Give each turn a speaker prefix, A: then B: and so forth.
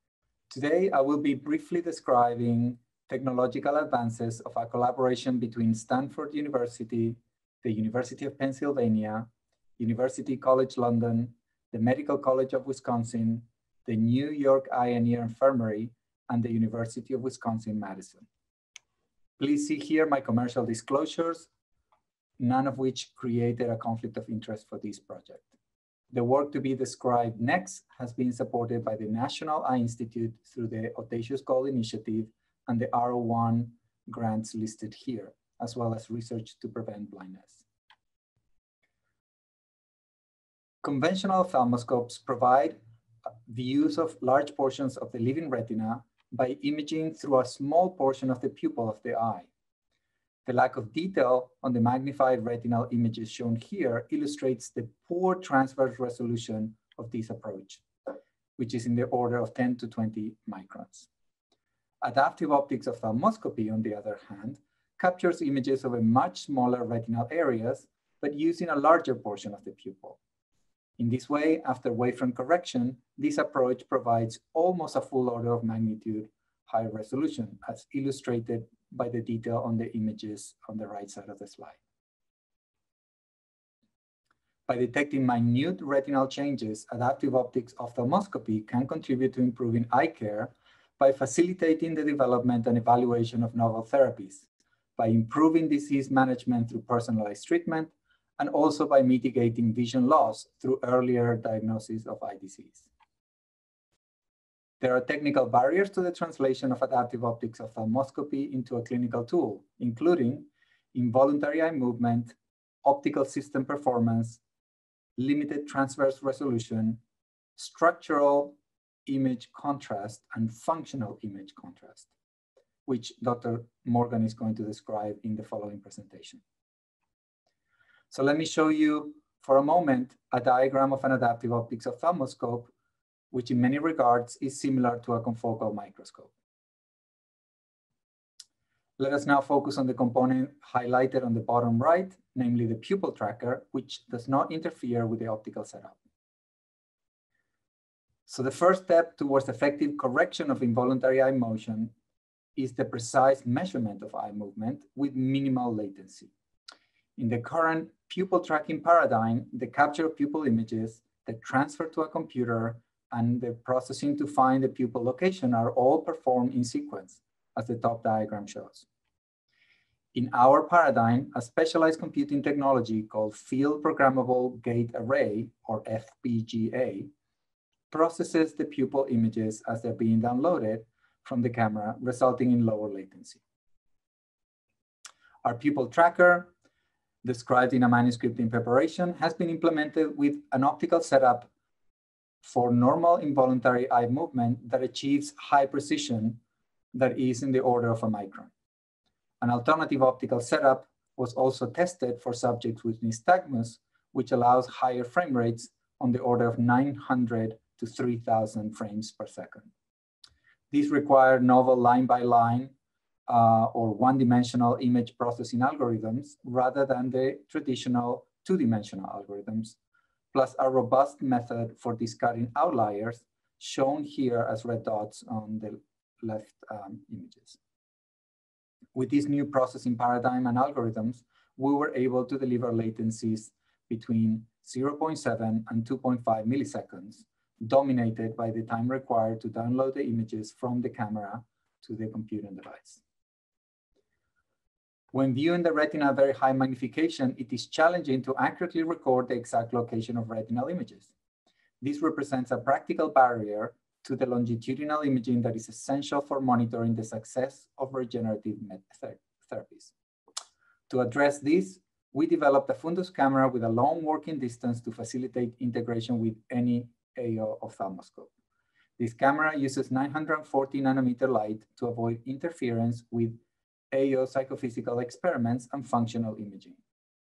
A: Today, I will be briefly describing technological advances of a collaboration between Stanford University, the University of Pennsylvania, University College London, the Medical College of Wisconsin, the New York Eye and Ear Infirmary, and the University of Wisconsin-Madison. Please see here my commercial disclosures, none of which created a conflict of interest for this project. The work to be described next has been supported by the National Eye Institute through the Audacious Goal Initiative and the R01 grants listed here, as well as research to prevent blindness. Conventional ophthalmoscopes provide use of large portions of the living retina by imaging through a small portion of the pupil of the eye. The lack of detail on the magnified retinal images shown here illustrates the poor transverse resolution of this approach, which is in the order of 10 to 20 microns. Adaptive optics of ophthalmoscopy, on the other hand, captures images of a much smaller retinal areas, but using a larger portion of the pupil. In this way, after wavefront correction, this approach provides almost a full order of magnitude higher resolution, as illustrated by the detail on the images on the right side of the slide. By detecting minute retinal changes, adaptive optics ophthalmoscopy can contribute to improving eye care by facilitating the development and evaluation of novel therapies, by improving disease management through personalized treatment, and also by mitigating vision loss through earlier diagnosis of eye disease. There are technical barriers to the translation of adaptive optics of ophthalmoscopy into a clinical tool, including involuntary eye movement, optical system performance, limited transverse resolution, structural image contrast, and functional image contrast, which Dr. Morgan is going to describe in the following presentation. So let me show you for a moment a diagram of an adaptive optics ophthalmoscope, which in many regards is similar to a confocal microscope. Let us now focus on the component highlighted on the bottom right, namely the pupil tracker, which does not interfere with the optical setup. So the first step towards effective correction of involuntary eye motion is the precise measurement of eye movement with minimal latency. In the current pupil tracking paradigm, the capture of pupil images, the transfer to a computer, and the processing to find the pupil location are all performed in sequence, as the top diagram shows. In our paradigm, a specialized computing technology called Field Programmable Gate Array, or FPGA, processes the pupil images as they're being downloaded from the camera, resulting in lower latency. Our pupil tracker described in a manuscript in preparation has been implemented with an optical setup for normal involuntary eye movement that achieves high precision that is in the order of a micron. An alternative optical setup was also tested for subjects with nystagmus, which allows higher frame rates on the order of 900 to 3000 frames per second. These require novel line by line uh, or one-dimensional image processing algorithms rather than the traditional two-dimensional algorithms, plus a robust method for discarding outliers shown here as red dots on the left um, images. With this new processing paradigm and algorithms, we were able to deliver latencies between 0.7 and 2.5 milliseconds, dominated by the time required to download the images from the camera to the computing device. When viewing the retina at very high magnification, it is challenging to accurately record the exact location of retinal images. This represents a practical barrier to the longitudinal imaging that is essential for monitoring the success of regenerative therapies. To address this, we developed a fundus camera with a long working distance to facilitate integration with any AO ophthalmoscope. This camera uses 940 nanometer light to avoid interference with AO psychophysical experiments and functional imaging.